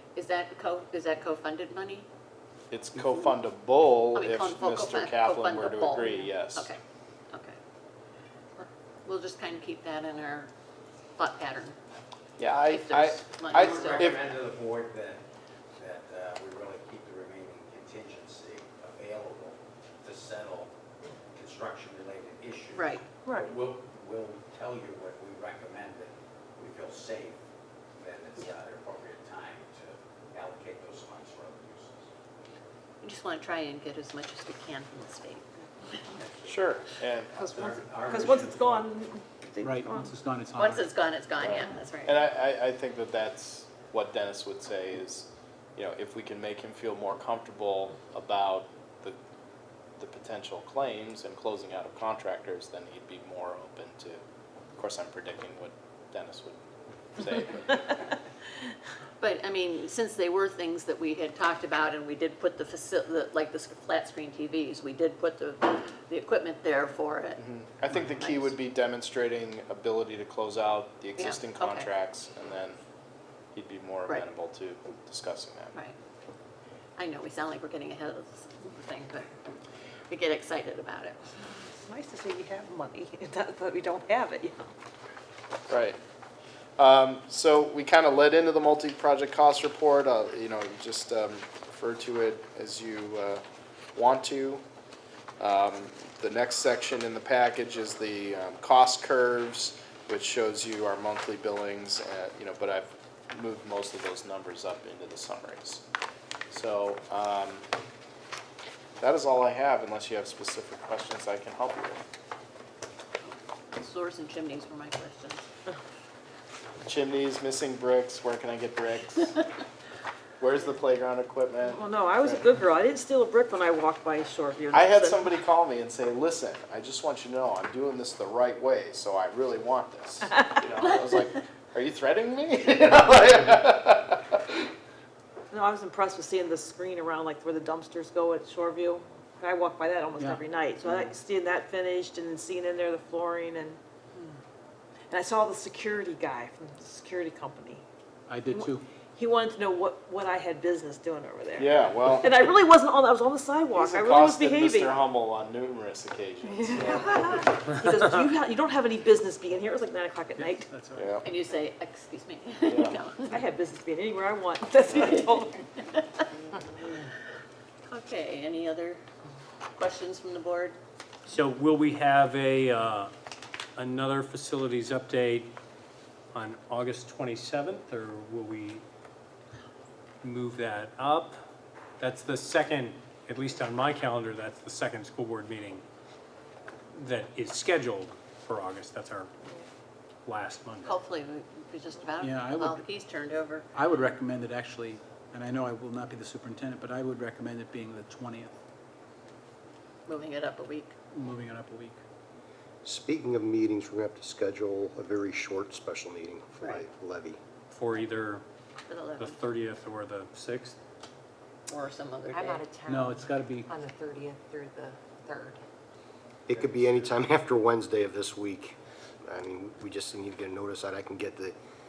Is that co, is that co-funded money? It's I co-fundable mean, if Oh, co- co- Mr. co-fund- Kaplan were to co-fundable. agree, yes. Okay, okay. We'll just kind of keep that in our thought pattern. Yeah, I, If I, there's money I, still. if, recommend to the board that, that uh, we really keep the remaining contingency available to settle construction-related issues. Right. Right. We'll, we'll tell you what we recommend, that we feel safe, then it's uh, the appropriate time to allocate those funds for other uses. We just want to try and get as much as we can from the state. sure, and, Because once, Our- our 'cause once mission- it's gone, it's Right, gone. once it's gone, it's on. Once it's gone, it's gone, yeah, that's right. and I, I, I think that that's what Dennis would say is, you know, if we can make him feel more comfortable about the, the potential claims and closing out of contractors, then he'd be more open to, of course, I'm predicting what Dennis would say, but, But, I mean, since they were things that we had talked about and we did put the faci, the- like the sc- flat screen TVs, we did put the, the equipment there for it. Mm-hmm. I think the key would be demonstrating ability to close out the existing okay. contracts, and then he'd be more Right. amenable to discussing that. Right. I know, we sound like we're getting ahead of this thing, but we get excited about it. It's nice to say we have money, not that we don't have it, you know. Right. Um, so we kind of led into the multi-project cost report, uh, you know, you just, um, refer to it as you, uh, want to. Um, the next section in the package is the, um, cost curves, which shows you our monthly billings, uh, you know, but I've moved most of those numbers up into the summaries. So, um, that is all I have, unless you have specific questions I can help you with. Doors and chimneys were my questions. Chimneys, missing bricks, where can I get bricks? Where's the playground equipment? Well, no, I was a good girl. I didn't steal a brick when I walked by Shoreview. I had That's it. somebody call me and say, listen, I just want you to know, I'm doing this the right way, so I really want this. You know, I was like, are you threatening me? You know, like- No, I was impressed with seeing the screen around, like where the dumpsters go at Shoreview. I walk by that almost Yeah. every night, so I like seeing that finished and then seeing in there the flooring and, and I saw the security guy from the security company. I did too. He wanted to know what, what I had business doing over there. Yeah, well, And I really wasn't on, I was on the sidewalk, he's I really was accosted behaving. Mr. Hummel on numerous occasions. He goes, you, ha- you don't have any business being here, it was like nine o'clock at night. That's all right. Yeah, And you say, excuse me. Yeah. No. I have business being anywhere I want, that's what I told him. Okay, any other questions from the board? So will we have a, uh, another facilities update on August 27th, or will we move that up? That's the second, at least on my calendar, that's the second school board meeting that is scheduled for August. That's our last Monday. Hopefully, we- we just about, Yeah, I all the would- keys turned over. I would recommend it actually, and I know I will not be the superintendent, but I would recommend it being the 20th, moving it up a week. moving it up a week. Speaking of meetings, we're going to have to schedule a very short special meeting for Right. the levy. For either for the the 11th 30th or the 6th? or some other I'm out day. of town. No, it's got to be, On the thirtieth through the third. It could be any time after Wednesday of this week. I mean, we just need to get a notice out. I can get the,